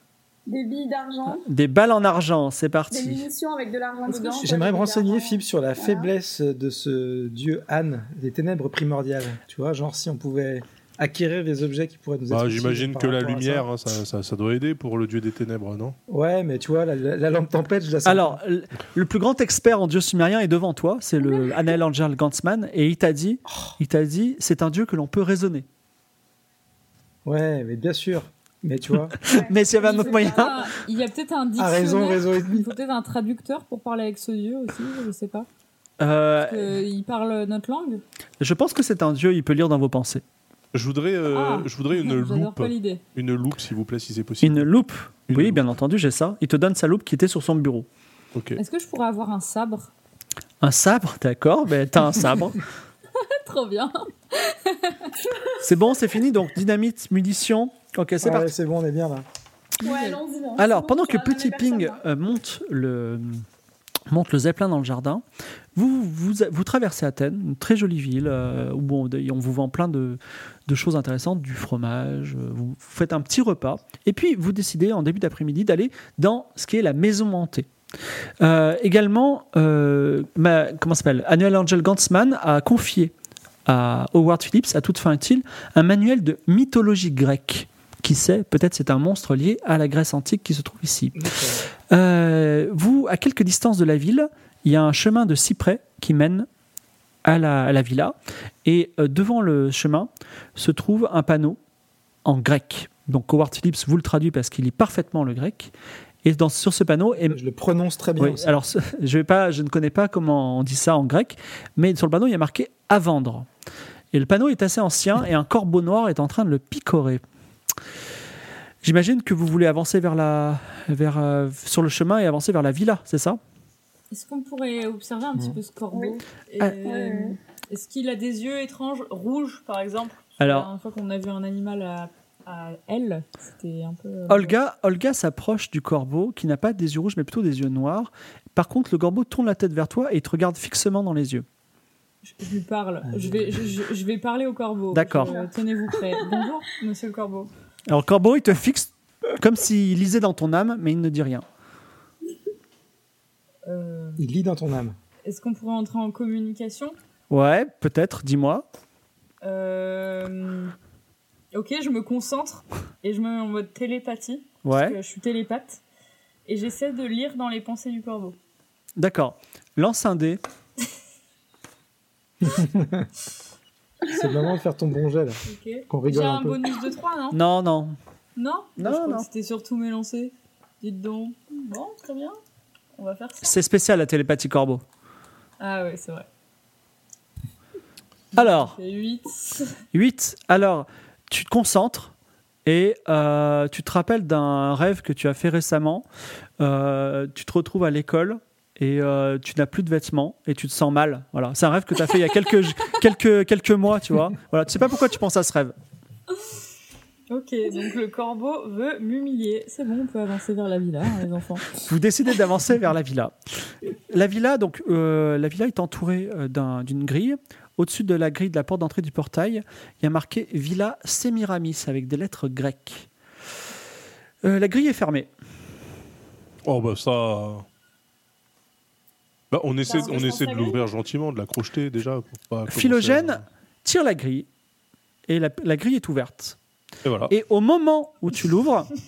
Des billes d'argent, Des balles en argent, c'est des parti. munitions avec de l'argent Est-ce que dedans. je- J'aimerais me renseigner, Philippe, Philippe. sur la Voilà. faiblesse de ce dieu Anne, des ténèbres primordiales. Tu vois, genre si on pouvait acquérir des objets qui pourraient nous être bah, utiles J'imagine par que la rapport à ça. lumière, hein, ça, ça- ça doit aider pour le dieu des ténèbres, non Ouais, mais tu vois, la, la- la lampe tempête, je la sens. Alors, l- le plus grand expert en dieu sumérien est devant toi, c'est le Anel Angel Gantzman, et il t'a dit, il t'a dit, c'est un dieu que l'on peut raisonner. Ouais, mais bien sûr. Mais tu vois, Mais s'il y avait un Je autre sais moyen, pas. Ah, Il y a peut-être un à dictionnaire. raison, raison et Il demi. faut peut-être un traducteur pour parler avec ce dieu aussi, je sais pas. euh, Euh, il parle notre langue je pense que c'est un dieu, il peut lire dans vos pensées. je voudrais, euh, Ah. je voudrais une J'adore loupe, pas l'idée. une loupe, s'il vous plaît, si c'est possible. Une loupe. Une oui, loupe. bien entendu, j'ai ça. Il te donne sa loupe qui était sur son bureau. Ok. Est-ce que je pourrais avoir un sabre Un sabre, d'accord, mais t'as un sabre. Trop bien c'est bon, c'est fini, donc dynamite, munitions. Ok, c'est Ah ouais, parti. c'est bon, on est bien là. Ouais, allons-y. hein. Alors, Sinon, pendant je que vais ramener Petit personne, Ping hein. euh, monte le monte le zeppelin dans le jardin, vous, vous, vous traversez Athènes, une très jolie ville, euh, où on, on vous vend plein de, de choses intéressantes, du fromage, euh, vous faites un petit repas, et puis vous décidez en début d'après-midi d'aller dans ce qui est la maison hantée. Euh, également, euh, ma, comment ça s'appelle Annuel Angel Gantzman a confié à Howard Phillips, à toute fin utile, un manuel de mythologie grecque. Qui sait, peut-être c'est un monstre lié à la Grèce antique qui se trouve ici. Euh, vous, à quelques distances de la ville, il y a un chemin de cyprès qui mène à la, à la villa. Et euh, devant le chemin se trouve un panneau en grec. Donc Howard Phillips vous le traduit parce qu'il lit parfaitement le grec. Et dans, sur ce panneau est Je le prononce très bien. oui, aussi. alors ce- je, vais pas, je ne connais pas comment on dit ça en grec, mais sur le panneau, il y a marqué à vendre. Et le panneau est assez ancien et un corbeau noir est en train de le picorer. J'imagine que vous voulez avancer vers la, vers, euh, sur le chemin et avancer vers la villa, c'est ça Est-ce qu'on pourrait observer un petit Mm. peu ce corbeau Et, Ah. euh, Est-ce qu'il a des yeux étranges, rouges par exemple Parce que Alors- La dernière fois qu'on a vu un animal à, à elle, c'était un peu. euh, Olga, Olga s'approche du corbeau qui n'a pas des yeux rouges mais plutôt des yeux noirs. Par contre, le corbeau tourne la tête vers toi et il te regarde fixement dans les yeux. Je, je lui parle. Je vais, je, je- je vais parler au corbeau. D'accord. Je- Tenez-vous prêts. Bonjour, monsieur le corbeau. Alors, le corbeau, il te fixe comme s'il lisait dans ton âme, mais il ne dit rien. Euh, Il lit dans ton âme. Est-ce qu'on pourrait entrer en communication Ouais, peut-être, dis-moi. Euh, Ok, je me concentre et je me mets en mode télépathie. Parce Ouais, que je suis télépathe. Et j'essaie de lire dans les pensées du corbeau. d'accord. Lance un dé. C'est le moment de faire ton bon jet, là. Ok. Qu'on J'ai rigole un, un peu. bonus de 3, Non, non. non Non Mm. Non, Je crois non. que C'était surtout mes lancers. Dites donc. Bon, très bien. On va faire ça. C'est spécial la télépathie corbeau. Ah ouais, c'est vrai. Alors, C'est 8. 8. Alors, tu te concentres et euh, tu te rappelles d'un rêve que tu as fait récemment. Euh, tu te retrouves à l'école et euh, tu n'as plus de vêtements et tu te sens mal. Voilà, c'est un rêve que tu as fait il y a quelques, quelques, quelques mois, tu vois. Voilà, tu sais pas pourquoi tu penses à ce rêve. Ok, donc le corbeau veut m'humilier. C'est bon, on peut avancer vers la villa, hein, les enfants. Vous décidez d'avancer vers la villa. La villa, donc, euh, la villa est entourée euh, d'un- d'une grille. Au-dessus de la grille de la porte d'entrée du portail, il y a marqué Villa Semiramis avec des lettres grecques. Euh, la grille est fermée. Oh bah ça. Bah, on essaie, Bah, on essaie on reste en de famille. l'ouvrir gentiment, de l'accrocheter déjà. Pour pas commencer Philogène tire la grille et la, la grille est ouverte. à- Et voilà. Et au moment où tu l'ouvres,